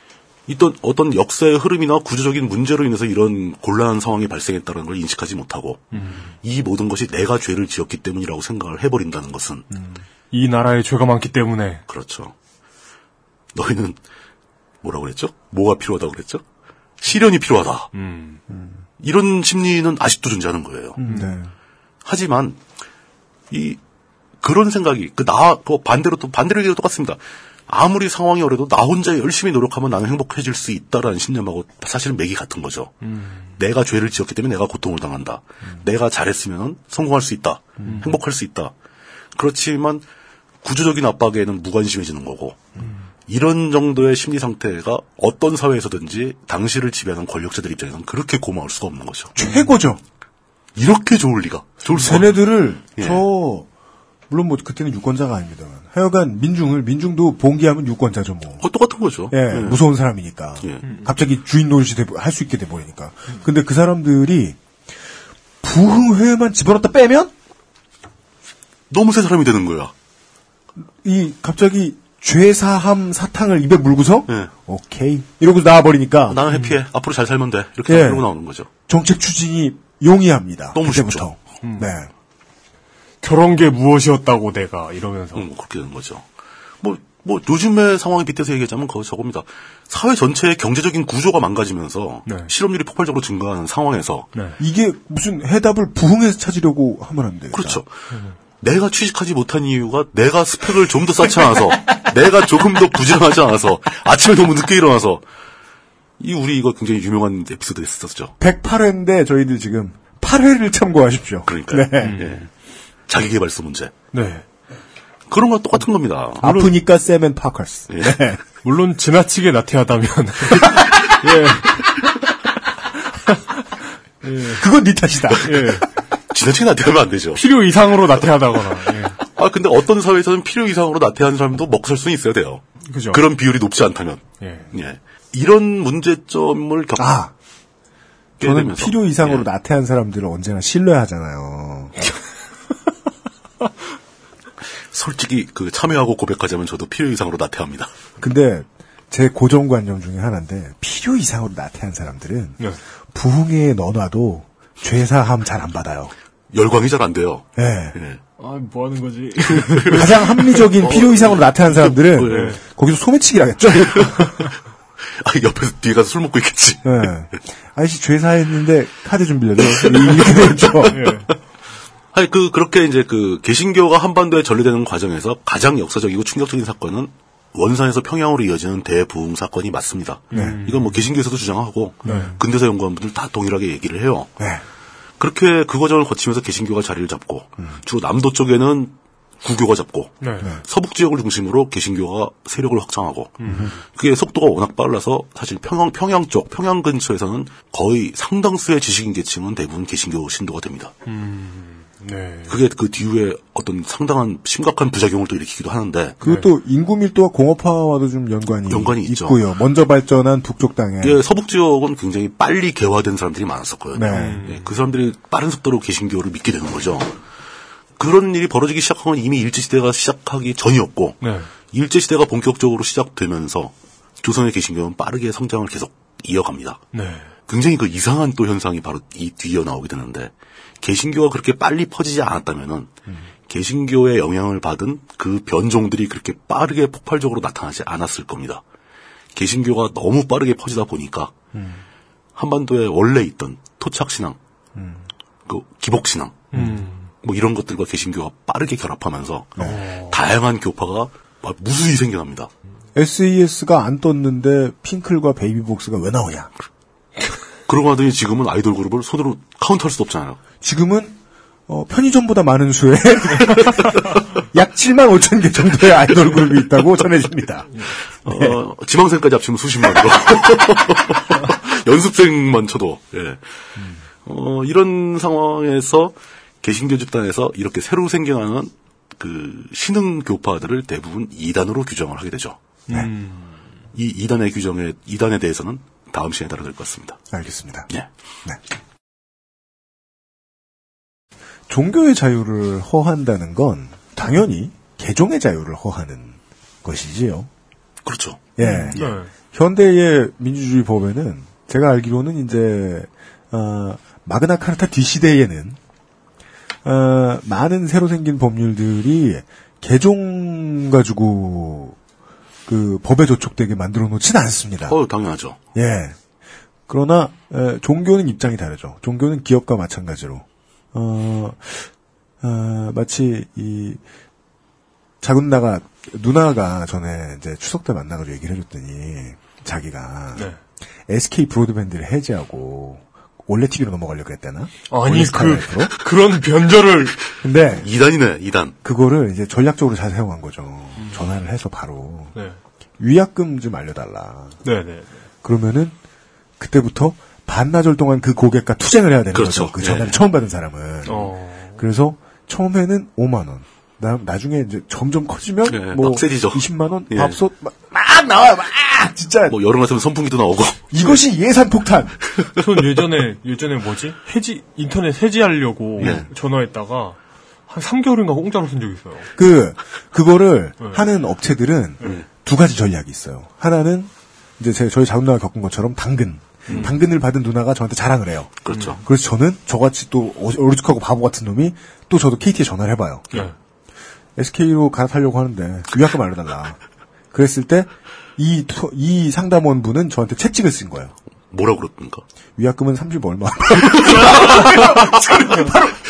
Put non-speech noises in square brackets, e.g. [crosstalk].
있던 어떤 역사의 흐름이나 구조적인 문제로 인해서 이런 곤란한 상황이 발생했다는 걸 인식하지 못하고 이 모든 것이 내가 죄를 지었기 때문이라고 생각을 해버린다는 것은 이 나라에 죄가 많기 때문에 그렇죠. 너희는 뭐라고 그랬죠? 뭐가 필요하다고 그랬죠? 시련이 필요하다. 음. 이런 심리는 아직도 존재하는 거예요. 네. 하지만 이 그런 생각이 그나 그 반대로 또 반대로 얘기도 똑같습니다. 아무리 상황이 어려도 나 혼자 열심히 노력하면 나는 행복해질 수 있다라는 신념하고 사실은 맥이 같은 거죠. 내가 죄를 지었기 때문에 내가 고통을 당한다. 내가 잘했으면 성공할 수 있다. 행복할 수 있다. 그렇지만 구조적인 압박에는 무관심해지는 거고 이런 정도의 심리 상태가 어떤 사회에서든지 당시를 지배하는 권력자들 입장에서는 그렇게 고마울 수가 없는 거죠. 최고죠. 이렇게 좋을 리가. 좋을 수가 쟤네들을 예. 저 물론 뭐 그때는 유권자가 아닙니다만 하여간 민중을 민중도 봉기하면 유권자죠 뭐. 어, 똑같은 거죠. 예, 예. 무서운 사람이니까. 예. 갑자기 주인 노릇이 할 수 있게 돼 버리니까. 근데 그 사람들이 부흥회만 집어넣다 빼면 너무 새 사람이 되는 거야. 이 갑자기 죄사함 사탕을 입에 물고서 예. 오케이 이러고 나와 버리니까 나는 해피해. 앞으로 잘 살면 돼. 이렇게 예. 그러고 나오는 거죠. 정책 추진이 용이합니다. 너무 그때부터. 네. 저런 게 무엇이었다고 내가 이러면서 음, 그렇게 되는 거죠. 뭐, 뭐, 요즘의 상황에 빗대서 얘기하자면 그거 저겁니다. 사회 전체의 경제적인 구조가 망가지면서 네. 실업률이 폭발적으로 증가하는 상황에서 이게 무슨 해답을 부흥에서 찾으려고 하면 안 돼요. 그렇죠. 내가 취직하지 못한 이유가 내가 스펙을 좀 더 쌓지 않아서 [laughs] 내가 조금 더 부지런하지 않아서 아침에 너무 늦게 일어나서 이 우리 이거 굉장히 유명한 에피소드 했었죠. 108회인데 저희들 지금 8회를 참고하십시오. 그러니까요. 네. 예. 자기개발서 문제. 네. 그런 거 똑같은 겁니다. 아프니까 세멘 파커스. 예. 네. 물론 지나치게 나태하다면 [laughs] 그건 네 탓이다. 예. 지나치게 나태하면 안 되죠. 필요 이상으로 나태하다거나 예. 아, 근데 어떤 사회에서는 필요 이상으로 나태한 사람도 먹고 살 수는 있어야 돼요. 그죠. 그런 비율이 높지 않다면. 예. 예. 이런 문제점을 겪게 아, 저는 되면서. 필요 예. 이상으로 나태한 사람들을 언제나 신뢰 하잖아요. 솔직히 그 참여하고 고백하자면 저도 필요 이상으로 나태합니다. 근데 제 고정관념 중에 하나인데 필요 이상으로 나태한 사람들은 네. 부흥회에 넣어놔도 죄사함 잘 안 받아요. 열광이 잘 안 돼요. 예. 예. 아, 뭐 하는 거지? [laughs] 가장 합리적인 필요 이상으로 나태한 사람들은 네. 거기서 소매치기를 하겠죠. [laughs] 아, 옆에서 뒤에 가서 술 먹고 있겠지. 예. 아저씨 죄사했는데 카드 좀 빌려줘. [laughs] 이렇게 되죠. 아니, 그, 그렇게 이제 그, 개신교가 한반도에 전래되는 과정에서 가장 역사적이고 충격적인 사건은 원산에서 평양으로 이어지는 대부흥 사건이 맞습니다. 네. 이건 뭐 개신교에서도 주장하고, 네. 근대사 연구원분들 다 동일하게 얘기를 해요. 네. 그렇게 그 과정을 거치면서 개신교가 자리를 잡고, 주로 남도 쪽에는 구교가 잡고, 네. 서북 지역을 중심으로 개신교가 세력을 확장하고, 그게 속도가 워낙 빨라서 사실 평양, 평양 쪽, 평양 근처에서는 거의 상당수의 지식인 계층은 대부분 개신교 신도가 됩니다. 네. 그게 그 뒤에 어떤 상당한 심각한 부작용을 또 일으키기도 하는데 그것도 인구 밀도와 공업화와도 좀 연관이, 연관이 있죠. 있고요. 먼저 발전한 북쪽 땅에 예, 서북 지역은 굉장히 빨리 개화된 사람들이 많았었거든요. 네. 예, 그 사람들이 빠른 속도로 개신교를 믿게 되는 거죠. 그런 일이 벌어지기 시작한 건 이미 일제시대가 시작하기 전이었고, 네. 일제시대가 본격적으로 시작되면서 조선의 개신교는 빠르게 성장을 계속 이어갑니다. 네. 굉장히 그 이상한 또 현상이 바로 이 뒤에 나오게 되는데, 개신교가 그렇게 빨리 퍼지지 않았다면은, 개신교의 영향을 받은 그 변종들이 그렇게 빠르게 폭발적으로 나타나지 않았을 겁니다. 개신교가 너무 빠르게 퍼지다 보니까, 한반도에 원래 있던 토착신앙, 그 기복신앙, 뭐 이런 것들과 개신교가 빠르게 결합하면서 다양한 교파가 막 무수히 생겨납니다. SES가 안 떴는데 핑클과 베이비복스가 왜 나오냐? 그러고 하더니 지금은 아이돌 그룹을 손으로 카운트할 수도 없잖아요. 지금은 어, 편의점보다 많은 수의 [laughs] 약 7만 5천 개 정도의 아이돌 그룹이 있다고 전해집니다. 네. 어, 지망생까지 합치면 수십만으로. [laughs] 연습생만 쳐도, 예. 어, 이런 상황에서 개신교 집단에서 이렇게 새로 생겨나는 그 신흥 교파들을 대부분 이단으로 규정을 하게 되죠. 네. 이 이단의 규정에, 이단에 대해서는 다음 시간에 다뤄야 될것 같습니다. 알겠습니다. 예. 종교의 자유를 허한다는 건 당연히 개종의 자유를 허하는 것이지요. 그렇죠. 예. 네. 현대의 민주주의 법에는 제가 알기로는 이제 어, 마그나 카르타 뒷시대에는 어, 많은 새로 생긴 법률들이 개종 가지고 그 법에 저촉되게 만들어 놓진 않습니다. 어, 당연하죠. 예. 그러나 에, 종교는 입장이 다르죠. 종교는 기업과 마찬가지로 어, 어, 마치 이 작은 나가 누나가 전에 이제 추석 때 만나가지고 얘기를 해줬더니 자기가 네. SK 브로드밴드를 해제하고 원래 TV로 넘어가려고 했다나? 아니, 그, 스타라이트로? [laughs] 그런 변절을. 근데 2단이네, 2단. 그거를 이제 전략적으로 잘 사용한 거죠. 전화를 해서 바로 네. 위약금 좀 알려달라. 네네. 그러면은 그때부터 반나절 동안 그 고객과 투쟁을 해야 되는 그렇죠. 거죠. 그 전화를 네. 처음 받은 사람은. 어. 그래서 처음에는 5만 원. 나, 나중에 이제 점점 커지면 네, 뭐막 세지죠. 20만 원 예. 밥솥 막, 막 나와요. 막 진짜 뭐 여름 같으면 선풍기도 나오고. [laughs] 이것이 예산 폭탄. [laughs] 전 예전에, 예전에 뭐지? 해지, 인터넷 해지하려고 네. 전화했다가 한 3개월인가 공짜로 쓴 적이 있어요. 그 그거를 네. 하는 업체들은 두 가지 전략이 있어요. 하나는 이제 제 저희 작은 누나가 겪은 것처럼 당근. 당근을 받은 누나가 저한테 자랑을 해요. 그렇죠. 그래서 저는 저같이 또 어- 어리숙하고 바보 같은 놈이 또 저도 KT에 전화를 해봐요. 네. SK로 갈아타려고 하는데 위약금 알려달라. 그랬을 때 이 이 상담원 분은 저한테 채찍을 쓴 거예요. 뭐라고 그랬습니까? 위약금은 30 얼마. [laughs] [laughs]